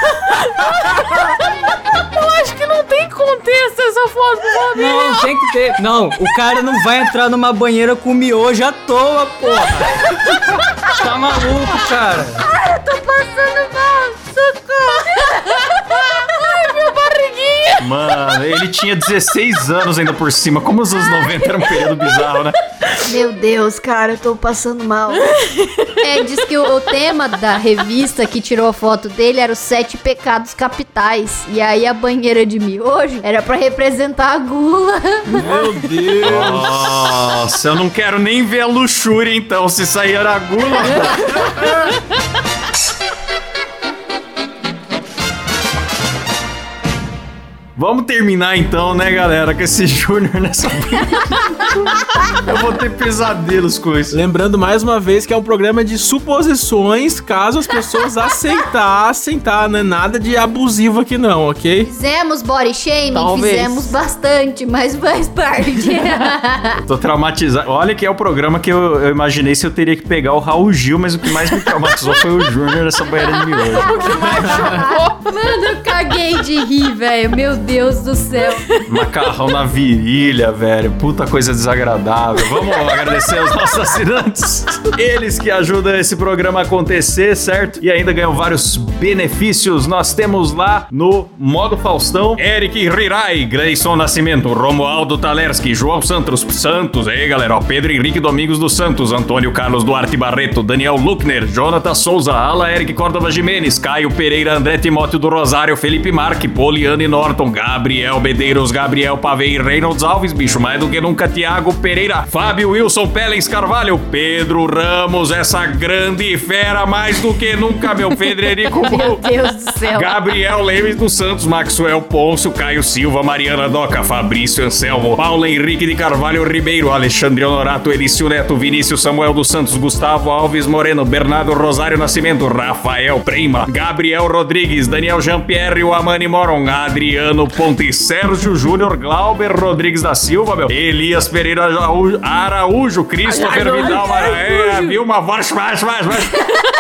Eu acho que não tem contexto essa foto do Bob. Não, tem que ter. Não, o cara não vai entrar numa banheira com miojo à toa, porra. Tá maluco, cara. Passando mal, socorro. Ai, meu barriguinha. Mano, ele tinha 16 anos ainda por cima. Como os anos 90 era um período bizarro, né? Meu Deus, cara, eu tô passando mal. É, diz que o, o tema da revista que tirou a foto dele era os sete pecados capitais. E aí a banheira de miojo era pra representar a gula. Meu Deus. Nossa, eu não quero nem ver a luxúria então, se sair era gula. Vamos terminar então, né, galera, com esse Júnior nessa. eu vou ter pesadelos com isso. Lembrando mais uma vez que é um programa de suposições, caso as pessoas aceitassem, tá? Não é nada de abusivo aqui não, ok? Fizemos body shaming, Talvez. fizemos bastante, mas faz parte. Tô traumatizado. Olha que é o programa que eu, eu imaginei se eu teria que pegar o Raul Gil, mas o que mais me traumatizou foi o Júnior nessa banheira de miojo. Mano, eu caguei de rir, velho. Meu Deus do céu. Macarrão na virilha, velho. Puta coisa desagradável. Vamos agradecer aos nossos assinantes. Eles que ajudam esse programa a acontecer, certo? E ainda ganham vários benefícios. Nós temos lá no Modo Faustão, Eric Rirai, Grayson Nascimento, Romualdo Talerski, João Santos Santos, aí galera, ó, Pedro Henrique Domingos dos Santos, Antônio Carlos Duarte Barreto, Daniel Luckner, Jonathan Souza, Ala Eric Córdova Jimenez, Caio Pereira, André Timóteo do Rosário, Felipe Marque, Poliane Norton, Gabriel Bedeiros, Gabriel Pavei, Reynolds Alves, bicho, mais do que nunca, Tiago Pereira, Fábio Wilson Pellens Carvalho, Pedro Ramos, essa grande fera, mais do que nunca, meu Federico. Meu Deus do céu. Gabriel Lemes dos Santos, Maxwell Pôncio, Caio Silva, Mariana Doca, Fabrício Anselmo, Paulo Henrique de Carvalho Ribeiro, Alexandre Honorato, Elício Neto, Vinícius Samuel dos Santos, Gustavo Alves Moreno, Bernardo Rosário Nascimento, Rafael Prima, Gabriel Rodrigues, Daniel Jean-Pierre, o Amani Moron, Adriano Ponte, Sérgio Júnior, Glauber Rodrigues da Silva, meu, Elias Pereira Araújo, Araújo Christopher Vidal, é, Maraé, Vilma Vargas, mais, mais, mais.